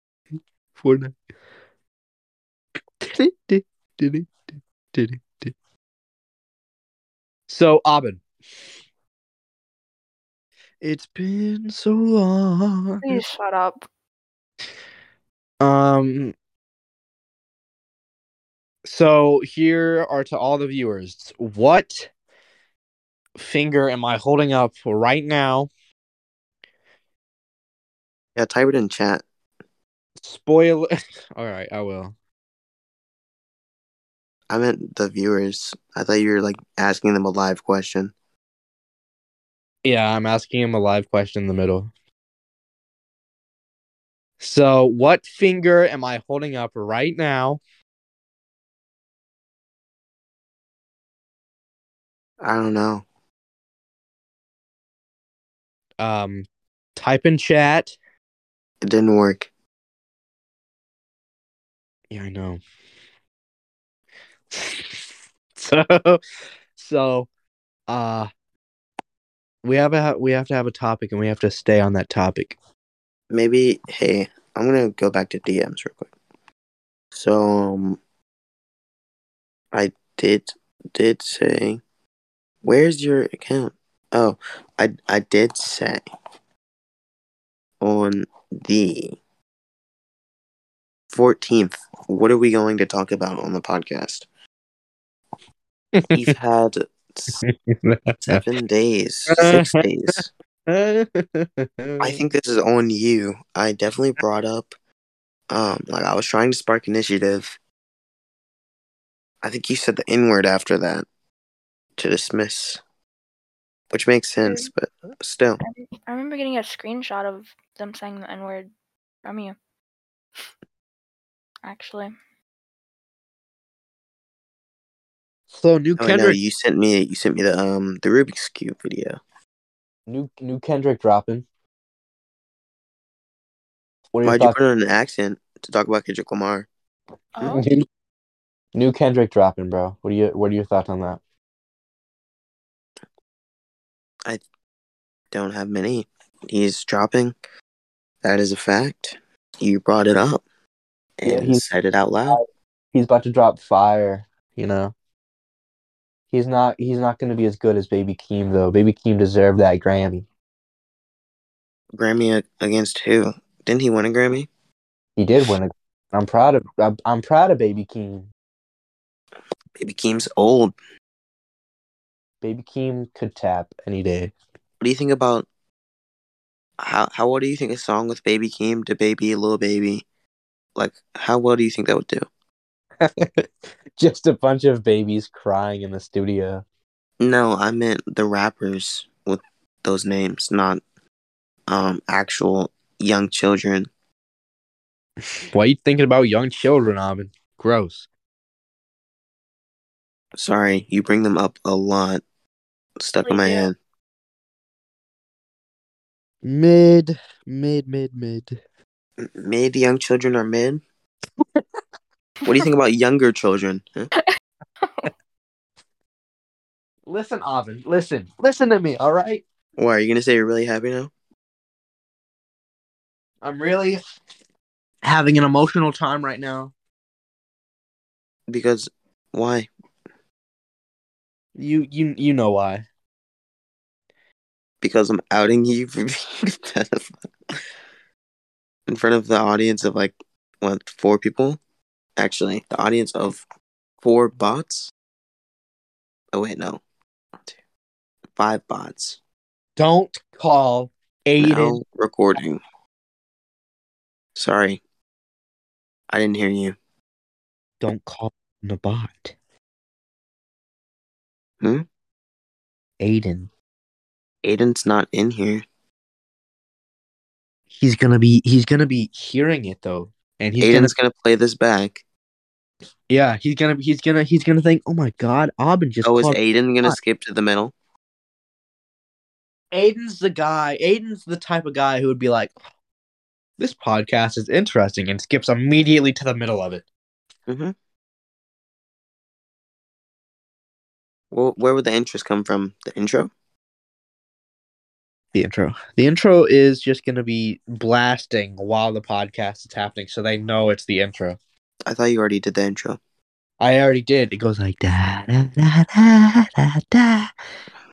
Fortnite. So, Abin. It's been so long. Please shut up. Um. So here are to all the viewers. What finger am I holding up right now? Yeah, type it in chat. Spoiler. all right, I will. I meant the viewers. I thought you were like asking them a live question. Yeah, I'm asking him a live question in the middle. So, what finger am I holding up right now? I don't know. Um, type in chat. It didn't work. Yeah, I know. so, so, uh, we have a we have to have a topic, and we have to stay on that topic. Maybe hey, I'm gonna go back to DMs real quick. So um, I did did say, where's your account? Oh, I I did say on the fourteenth. What are we going to talk about on the podcast? We've had seven days, six days. I I think this is on you. I definitely brought up, um, like I was trying to spark initiative. I think you said the N word after that to dismiss, which makes sense, but still, I remember getting a screenshot of them saying the N word from you. Actually, so. New oh, wait, no, Kendrick, you sent me you sent me the um the Rubik's cube video. new new Kendrick dropping. What are your Why'd you thoughts? put on an accent to talk about Kendrick Lamar? oh, New, new Kendrick dropping, bro. What do you What are your thoughts on that? Don't have many. He's dropping. That is a fact. You brought it up and Yeah, he's- said it out loud. He's about to drop fire. You know. He's not. He's not going to be as good as Baby Keem though. Baby Keem deserved that Grammy. Grammy a- against who? Didn't he win a Grammy? He did win. A, I'm proud of. I'm, I'm proud of Baby Keem. Baby Keem's old. Baby Keem could tap any day. What do you think about how how well do you think a song with Baby Keem to Baby Little Baby, like how well do you think that would do? Just a bunch of babies crying in the studio. No, I meant the rappers with those names, not um actual young children. Why are you thinking about young children, Abin? Gross. Sorry, you bring them up a lot. Stuck in my Like, yeah. head. Mid, mid, mid, mid. M- Mid young children are mid. what do you think about younger children? huh? Listen, Abin. Listen. Listen to me, all right? Why are you gonna say you're really happy now? I'm really having an emotional time right now. Because why? You you you know why. because I'm outing you for being a pedophile in front of the audience of like what four people, actually the audience of four bots. Oh wait, no, One, two, five bots. Don't call Aiden. Now recording. Sorry, I didn't hear you. Don't call the bot. Hmm? Aiden. Aiden's not in here. He's gonna be he's gonna be hearing it though. And he's gonna Aiden's gonna play this back. Yeah, he's gonna he's gonna he's gonna think, oh my god, Aubin just Oh, is called Aiden gonna bot. skip to the middle? Aiden's the guy Aiden's the type of guy who would be like this podcast is interesting and skips immediately to the middle of it. Mm-hmm. Well, where would the interest come from? The intro? the intro. The intro is just going to be blasting while the podcast is happening, so they know it's the intro. I thought you already did the intro. I already did. It goes like da da da da da da